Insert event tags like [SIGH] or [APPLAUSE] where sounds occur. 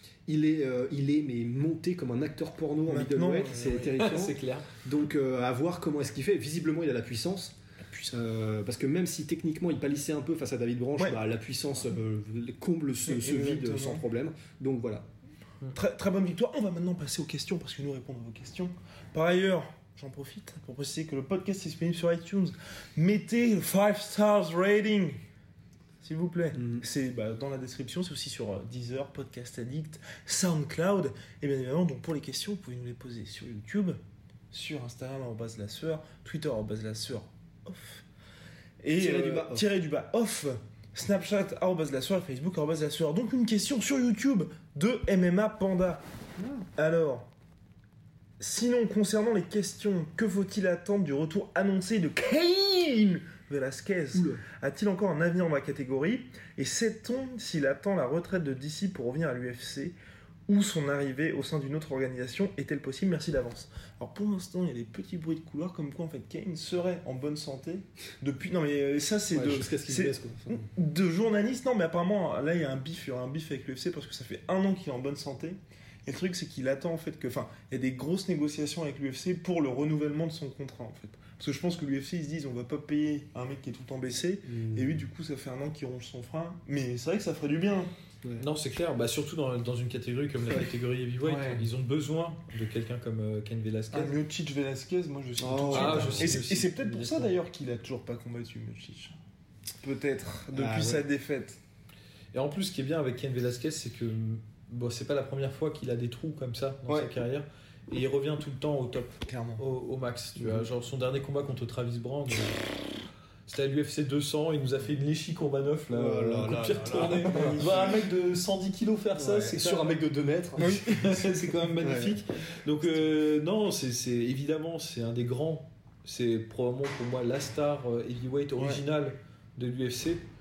Il est, euh, il est mais monté comme un acteur porno en middleweight, euh, c'est oui. terrifiant. [LAUGHS] c'est clair. Donc euh, à voir comment est-ce qu'il fait. Visiblement, il a la puissance. Euh, parce que même si techniquement il palissait un peu face à David Branch, Ouais. bah, la puissance euh, comble ce, ce vide sans problème. Donc voilà. Très, très bonne victoire. On va maintenant passer aux questions parce que nous répondons à vos questions. Par ailleurs, j'en profite pour préciser que le podcast est disponible sur iTunes. Mettez le 5 stars rating, s'il vous plaît. Mhm. C'est bah, dans la description, c'est aussi sur euh, Deezer, Podcast Addict, SoundCloud. Et bien évidemment, donc pour les questions, vous pouvez nous les poser sur YouTube, sur Instagram, en base la sueur, Twitter, en base la sueur off. Et Tiré du euh, bas off. tiré du bas off. Snapchat, la sueur, Facebook, la. Donc une question sur YouTube de MMA Panda. Alors, sinon, concernant les questions, que faut-il attendre du retour annoncé de Cain Velasquez. A-t-il encore un avenir dans ma catégorie? Et sait-on s'il attend la retraite de DC pour revenir à l'UFC ou son arrivée au sein d'une autre organisation est-elle possible? Merci d'avance. Alors pour l'instant, il y a des petits bruits de couloir comme quoi en fait Kane serait en bonne santé depuis. Non mais euh, ça c'est Ouais, de ce quoi. De journaliste. Non mais apparemment là il y a un bif, il y aura un bif avec l'UFC parce que ça fait un an qu'il est en bonne santé. Et le truc c'est qu'il attend en fait que, enfin, il y a des grosses négociations avec l'UFC pour le renouvellement de son contrat en fait. Parce que je pense que l'UFC ils se disent on va pas payer un mec qui est tout le temps baissé. mm. Et lui, du coup, ça fait un an qu'il ronge son frein. Mais c'est vrai que ça ferait du bien. Non, c'est clair. Bah, surtout dans, dans une catégorie comme la catégorie heavyweight, Ouais. ils ont besoin de quelqu'un comme euh, Ken Velasquez. Ah, Miocic Velasquez, moi je suis Oh, ah, je sais et c'est, aussi, et c'est peut-être pour ça d'ailleurs qu'il a toujours pas combattu Miocic. Peut-être, depuis Ah, ouais. sa défaite. Et en plus, ce qui est bien avec Ken Velasquez, c'est que bon, c'est pas la première fois qu'il a des trous comme ça dans Ouais. sa carrière. Et il revient tout le temps au top, Clairement. au, au max. Tu Mhm. vois, genre son dernier combat contre Travis Brand, euh, c'était à l'UFC 200. Il nous a fait une léchie combat neuf là, Oh là un coup de là pied là un mec de 110 kilos faire ça, Ouais, c'est sur un mec de 2 mètres. Oui. [LAUGHS] c'est quand même magnifique. Donc euh, non, c'est évidemment c'est un des grands. C'est probablement pour moi la star euh, heavyweight originale de l'UFC.